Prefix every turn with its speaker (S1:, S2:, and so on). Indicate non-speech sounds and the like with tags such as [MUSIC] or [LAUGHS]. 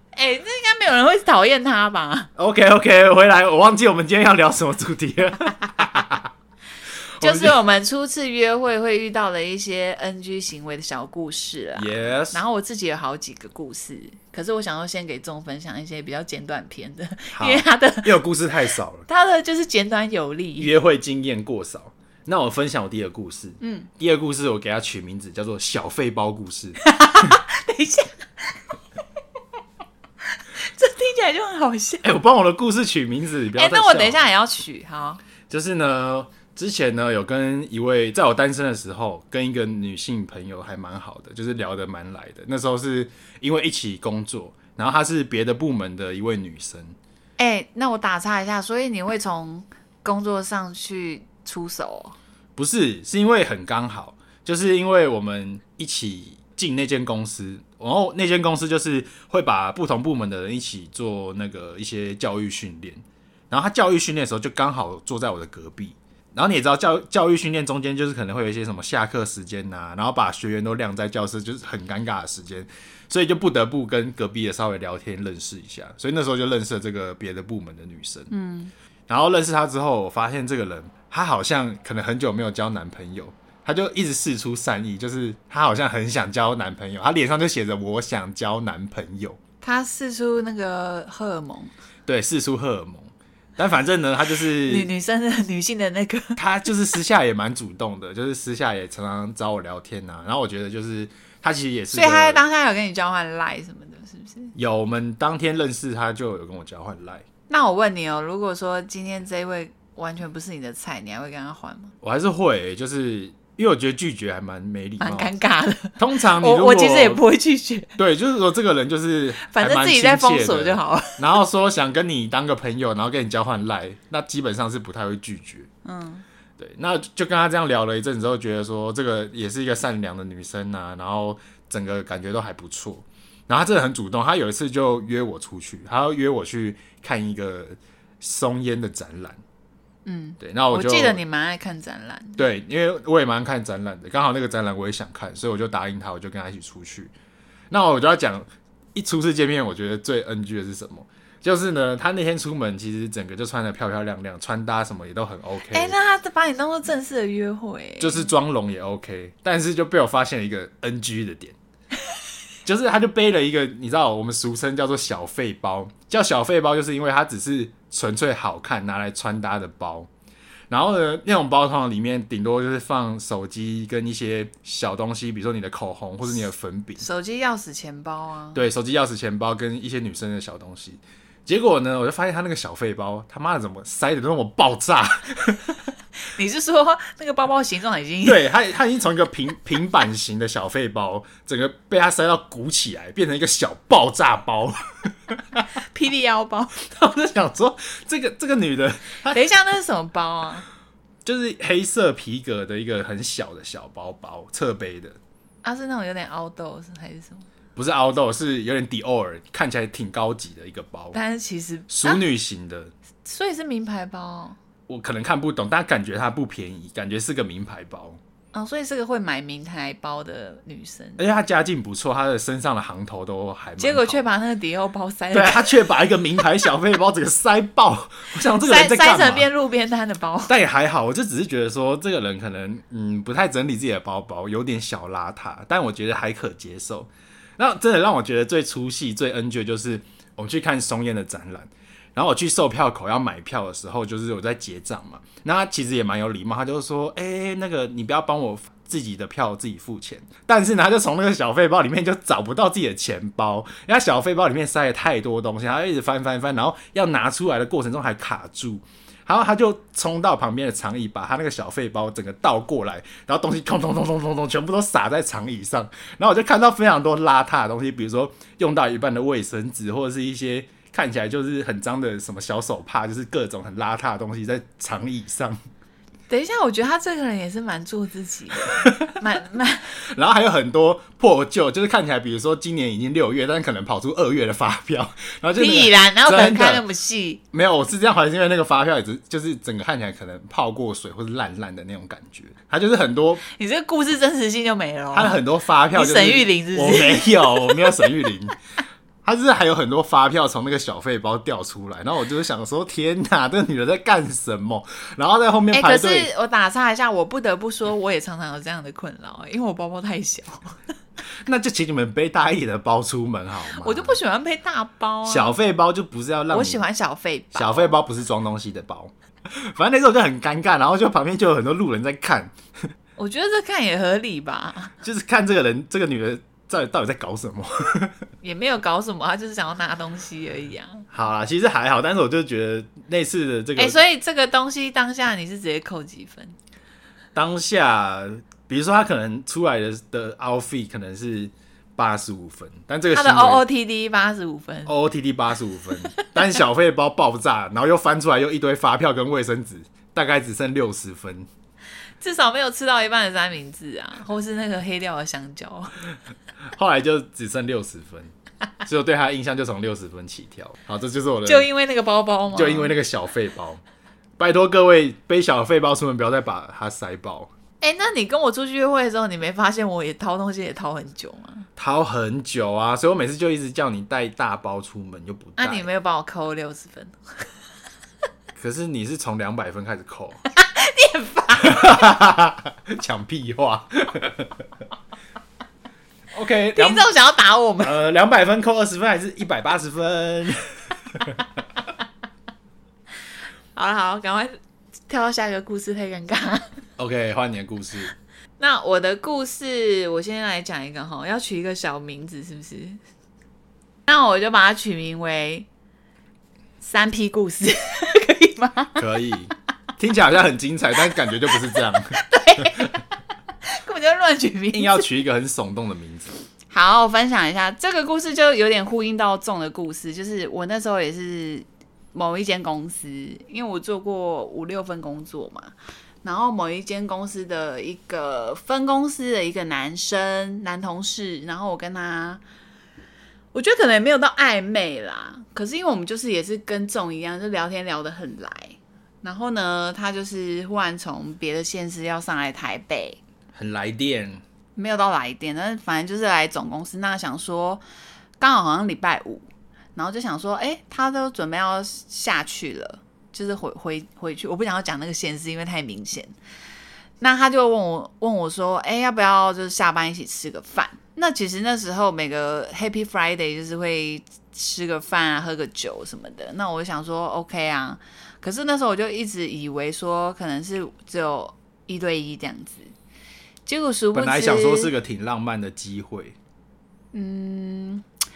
S1: 那应该没有人会讨厌
S2: [LAUGHS]
S1: 他吧？
S2: ，OK OK，回来，我忘记我们今天要聊什么主题
S1: [LAUGHS]
S2: 了。
S1: 就是我们初次约会会遇到的一些 NG 行为的小故事啦。
S2: Yes，
S1: 然后我自己有好几个故事，可是我想要先给众分享一些比较简短篇的，
S2: 好
S1: 因为他的
S2: 因为我故事太少了，
S1: 他的就是简短有力。
S2: 约会经验过少。那我分享我第二个故事，
S1: 嗯，
S2: 第二个故事我给它取名字叫做“小费包故事 [LAUGHS]
S1: 等一下，这听起来就很好笑”。。
S2: 哎、我帮我的故事取名字，你不
S1: 哎、
S2: 要再
S1: 那我
S2: 笑
S1: 等一，下也要取好。
S2: 就是呢，之前呢有跟一位，在我单身的时候，跟一个女性朋友还蛮好的，就是聊得蛮来的。那时候是因为一起工作，然后她是别的部门的一位女生，
S1: 哎、那我打岔一下，所以你会从工作上去出手哦、
S2: 不是，是因为很刚好，就是因为我们一起进那间公司，然后那间公司就是会把不同部门的人一起做那个一些教育训练，然后他教育训练的时候就刚好坐在我的隔壁。然后你也知道教教育训练中间就是可能会有一些什么下课时间呐、然后把学员都晾在教室，就是很尴尬的时间，所以就不得不跟隔壁的稍微聊天认识一下，所以那时候就认识了这个别的部门的女生。然后认识她之后，我发现这个人，她好像可能很久没有交男朋友，她就一直试出善意，就是她好像很想交男朋友，她脸上就写着“我想交男朋友
S1: 他试出那个荷尔蒙，”，
S2: 对，试出荷尔蒙。但反正呢，她就
S1: 女
S2: 是
S1: 女生的女性的那个，
S2: 她就是私下也蛮主动的，就是私下也常常找我聊天啊呐、然后我觉得就是她其实也是
S1: 所
S2: 个，
S1: 以他在当下有跟你交换赖什么的，是不是？
S2: 有我们当天认识她就有跟我交换 line，
S1: 那我问你哦，如果说今天这一位完全不是你的菜，你还会跟他换吗？
S2: 我还是会、就是因为我觉得拒绝还蛮没礼
S1: 蛮
S2: 貌。
S1: 尴尬的，
S2: 通常哦啊你如
S1: 我
S2: 果
S1: 我其实也不会拒绝，
S2: [LAUGHS] 对，就是说这个人就是
S1: 反
S2: 还
S1: 正
S2: 蛮
S1: 自己在封
S2: 亲切
S1: 锁
S2: 的
S1: 就。好了。
S2: [LAUGHS] 然后说想跟你当个朋友，然后跟你交换赖，那基本上是不太会拒绝。
S1: 嗯，
S2: 对，那就跟他这样聊了一阵子之后，觉得说这个也是一个善良的女生啊，然后整个感觉都还不错。然后她真的很主动，她有一次就约我出去，她要约我去看一个松烟的展览。
S1: 嗯，
S2: 对，那
S1: 我
S2: 就
S1: 记得你蛮爱看展览，
S2: 对，因为我也蛮看展览的，刚好那个展览我也想看，所以我就答应他，我就跟他一起出去。那我就要讲，一初次见面，我觉得最 NG 的是什么？就是呢，她那天出门其实整个就穿的漂漂亮亮，穿搭什么也都很 OK，、
S1: 哎、那他把你当做正式的约会，
S2: 就是妆容也 OK，但是就被我发现了一个 NG 的点， [LAUGHS] 就是他就背了一个你知道我们俗称叫做小费包，叫小费包就是因为它只是纯粹好看拿来穿搭的包，然后呢那种包通常里面顶多就是放手机跟一些小东西，比如说你的口红或者你的粉饼，
S1: 手机、钥匙、钱包啊。
S2: 对，手机、钥匙、钱包跟一些女生的小东西。结果呢，我就发现他那个小费包，他妈的怎么塞的那么爆炸？
S1: 你是说那个包包形状已经 [LAUGHS]
S2: 对他，他已经从一个平平板型的小费包，整个被他塞到鼓起来，变成一个小爆炸包。 [LAUGHS]
S1: 霹雳腰包？
S2: 我就想说，这个这个女的，她
S1: 等一下，那是什么包啊？
S2: 就是黑色皮革的一个很小的小包包，侧背的，
S1: 啊，是那种有点凹豆是还是什么？
S2: 不是凹豆，是有点迪奥尔，看起来挺高级的一个包，
S1: 但是其实
S2: 淑
S1: 啊，
S2: 女型的。
S1: 所以是名牌包哦，
S2: 我可能看不懂，但感觉它不便宜，感觉是个名牌包，
S1: 哦所以是个会买名牌包的女生，
S2: 而且她家境不错，她的身上的行头都还哎蛮好。
S1: 结果却把那个迪奥包塞
S2: 对啊
S1: 了，
S2: 她却把一个名牌小费包整个塞爆，我想这个
S1: 塞
S2: 人在干
S1: 塞
S2: 嘛？
S1: 成变路边摊的
S2: [LAUGHS]
S1: 包。
S2: 但也还好，我就只是觉得说这个人可能嗯不太整理自己的包包，有点小邋遢，但我觉得还可接受。那真的让我觉得最出戏、最 NG 的就是我们去看松烟的展览，然后我去售票口要买票的时候，就是我在结账嘛，那他其实也蛮有礼貌，他就说：“哎、那个你不要帮我自己的票自己付钱。”但是呢，他就从那个小费包里面就找不到自己的钱包，因为他小费包里面塞了太多东西，他就一直翻翻翻，然后要拿出来的过程中还卡住。然后他就冲到旁边的长椅，把他那个小费包整个倒过来，然后东西通通通通通通全部都洒在长椅上。然后我就看到非常多邋遢的东西，比如说用到一半的卫生纸，或者是一些看起来就是很脏的什么小手帕，就是各种很邋遢的东西在长椅上。 [LAUGHS]
S1: 等一下，我觉得他这个人也是蛮做自己的，蛮蛮
S2: 然后还有很多破旧，就是看起来，比如说今年已经六月，但可能跑出二月的发票，然后就那个
S1: 必然，然后可能
S2: 真的
S1: 开那么细，
S2: 没有，我是这样怀疑，是因为那个发票也只就是整个看起来可能泡过水或者烂烂的那种感觉，它就是很多
S1: 你这个故事真实性就没了哦。
S2: 他很多发票、
S1: 你
S2: 就是，
S1: 沈玉琳是不是
S2: 我没有，我没有沈玉琳。 [LAUGHS] 他就是还有很多发票从那个小费包掉出来，然后我就是想说，天哪，这女的在干什么？然后在后面
S1: 哎、
S2: 排
S1: 可
S2: 队，
S1: 是我打岔一下，我不得不说，我也常常有这样的困扰，因为我包包太小，
S2: 那就请你们背大一点的包出门好吗？
S1: 我就不喜欢背大包啊。
S2: 小费包就不是要让你
S1: 我喜欢小费包，
S2: 小费包不是装东西的包。反正那时候就很尴尬，然后就旁边就有很多路人在看，
S1: 我觉得这看也合理吧，
S2: 就是看这个人这个女的到底到底在搞什么。
S1: 也没有搞什么，他就是想要拿东西而已啊。
S2: 好啦，其实还好，但是我就觉得那次的这个
S1: 哎、所以这个东西当下你是直接扣几分？
S2: 当下，比如说他可能出来的的 outfit 可能是八十五分，但这个
S1: 他的
S2: 行为
S1: OOTD 八十五分，
S2: O O T D 八十五分， [LAUGHS] 但小费包爆炸，然后又翻出来又一堆发票跟卫生纸，大概只剩六十分。
S1: 至少没有吃到一半的三明治
S2: [LAUGHS]
S1: 啊，或是那个黑料的香蕉。
S2: 后来就只剩六十
S1: [LAUGHS]
S2: 分，所以我对他的印象就从六十分起跳。好，这就是我的，
S1: 就因为那个包包吗？
S2: 就因为那个小费包。拜托各位背小费包出门，不要再把它塞爆，
S1: 哎、那你跟我出去约会的时候，你没发现我也掏东西也掏很久吗？
S2: 掏很久啊！所以我每次就一直叫你带大包出门，你就不带。
S1: 啊那、你没有帮我扣六十分，
S2: 可是你是从两百分开始 [LAUGHS] 扣，
S1: 你很烦。
S2: [LAUGHS] 讲屁话。OK，[LAUGHS]
S1: 听
S2: 两
S1: 众想要打我们， [LAUGHS]
S2: 呃两百分扣二十分还是一百八十分？
S1: 好了好了，赶快跳到下一个故事，太尴尬。 [LAUGHS]
S2: OK，换你的故事。
S1: 那我的故事，我先来讲一个哈，要取一个小名字是不是？
S2: 嗯
S1: 那我就把它取名为“三 P 故事”， [LAUGHS] 可以吗？
S2: 可以，听起来好像很精彩，但感觉就不是 [LAUGHS] 这样，
S1: 根本就乱取名字
S2: 硬要取一个很耸动的名字。
S1: 好，我分享一下这个故事，就有点呼应到众的故事，就是我那时候也是某一间公司，因为我做过五六份工作嘛，然后某一间公司的一个分公司的一个男生男同事，然后我跟他。我觉得可能也没有到暧昧啦，可是因为我们就是也是跟众一样，就聊天聊得很来。然后呢，他就是忽然从别的县市要上来台北，
S2: 很来电，
S1: 没有到来电，但是反正就是来总公司。那想说，刚好好像礼拜五，然后就想说，哎、他都准备要下去了，就是回回回去。我不想要讲那个县市，因为太明显。那他就问我问我说，哎、要不要就是下班一起吃个饭？那其实那时候每个 Happy Friday 就是会吃个饭啊，喝个酒什么的。那我就想说 OK 啊，可是那时候我就一直以为说可能是只有一对一这样子，结果殊不
S2: 本
S1: 知
S2: 来想说是个挺浪漫的机会，
S1: 嗯